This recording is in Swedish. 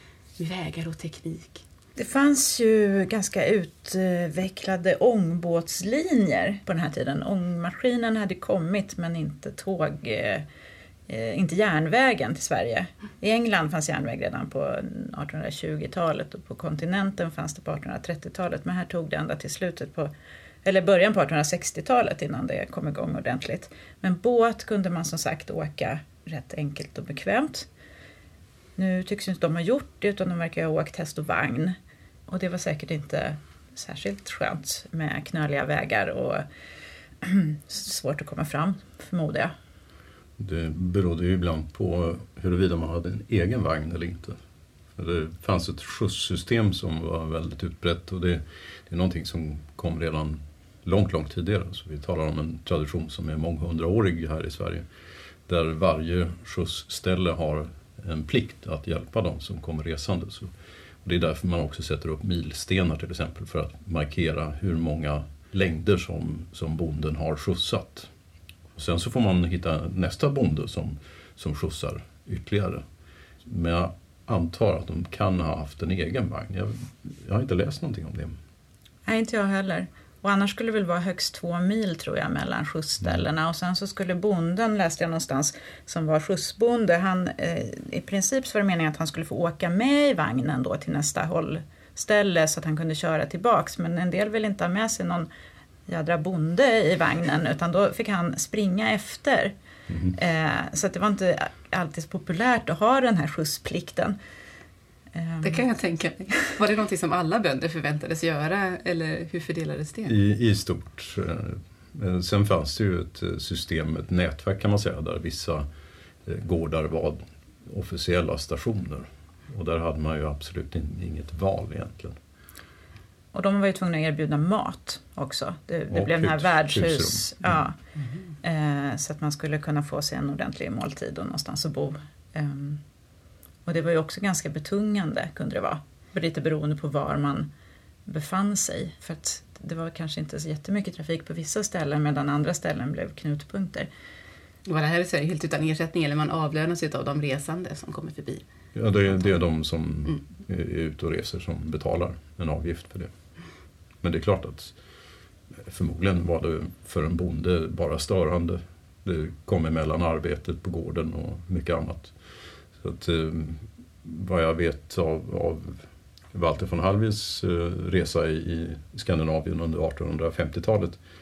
Vägar och teknik? Det fanns ju ganska utvecklade ångbåtslinjer på den här tiden. Ångmaskinen hade kommit men inte tåg, eh, eh, inte järnvägen till Sverige. I England fanns järnväg redan på 1820-talet och på kontinenten fanns det på 1830-talet men här tog det ända till slutet på eller början på 1860-talet innan det kom igång ordentligt. Men båt kunde man som sagt åka rätt enkelt och bekvämt. Nu tycks inte de ha gjort det utan de verkar ha åkt häst och vagn. Och det var säkert inte särskilt skönt med knöliga vägar och svårt att komma fram förmodar jag. Det berodde ju ibland på huruvida man hade en egen vagn eller inte. För det fanns ett skjutssystem som var väldigt utbrett och det, det är någonting som kom redan långt, långt tidigare. Så vi talar om en tradition som är månghundraårig här i Sverige. Där varje skjutsställe har en plikt att hjälpa de som kommer resande. Så det är därför man också sätter upp milstenar till exempel för att markera hur många längder som, som bonden har skjutsat. Och sen så får man hitta nästa bonde som, som skjutsar ytterligare. Men jag antar att de kan ha haft en egen vagn. Jag, jag har inte läst någonting om det. Nej, inte jag heller. Och annars skulle det väl vara högst två mil tror jag mellan skjutsställena och sen så skulle bonden, läste jag någonstans, som var skjutsbonde, han, eh, i princip så var det meningen att han skulle få åka med i vagnen då till nästa hållställe så att han kunde köra tillbaks men en del ville inte ha med sig någon jädra bonde i vagnen utan då fick han springa efter. Mm. Eh, så det var inte alltid så populärt att ha den här skjutsplikten. Ehm. Det kan jag tänka mig. Var det någonting som alla bönder förväntades göra eller hur fördelades det? I, i stort. Eh, sen fanns det ju ett eh, system, ett nätverk kan man säga, där vissa eh, gårdar var officiella stationer. Och där hade man ju absolut inget val egentligen. Och de var ju tvungna att erbjuda mat också. Det, det blev den här värdshus. Mm. Ja, mm. så att man skulle kunna få sig en ordentlig måltid och någonstans att bo. Och det var ju också ganska betungande kunde det vara. Lite beroende på var man befann sig. För att det var kanske inte så jättemycket trafik på vissa ställen medan andra ställen blev knutpunkter. Var det här helt utan ersättning eller man avlönas av de resande som kommer förbi? Ja, det är, det är de som mm. är ute och reser som betalar en avgift för det. Men det är klart att förmodligen var det för en bonde bara störande. Det kom emellan arbetet på gården och mycket annat. Så att, eh, vad jag vet av, av Walter von Hallwyls eh, resa i Skandinavien under 1850-talet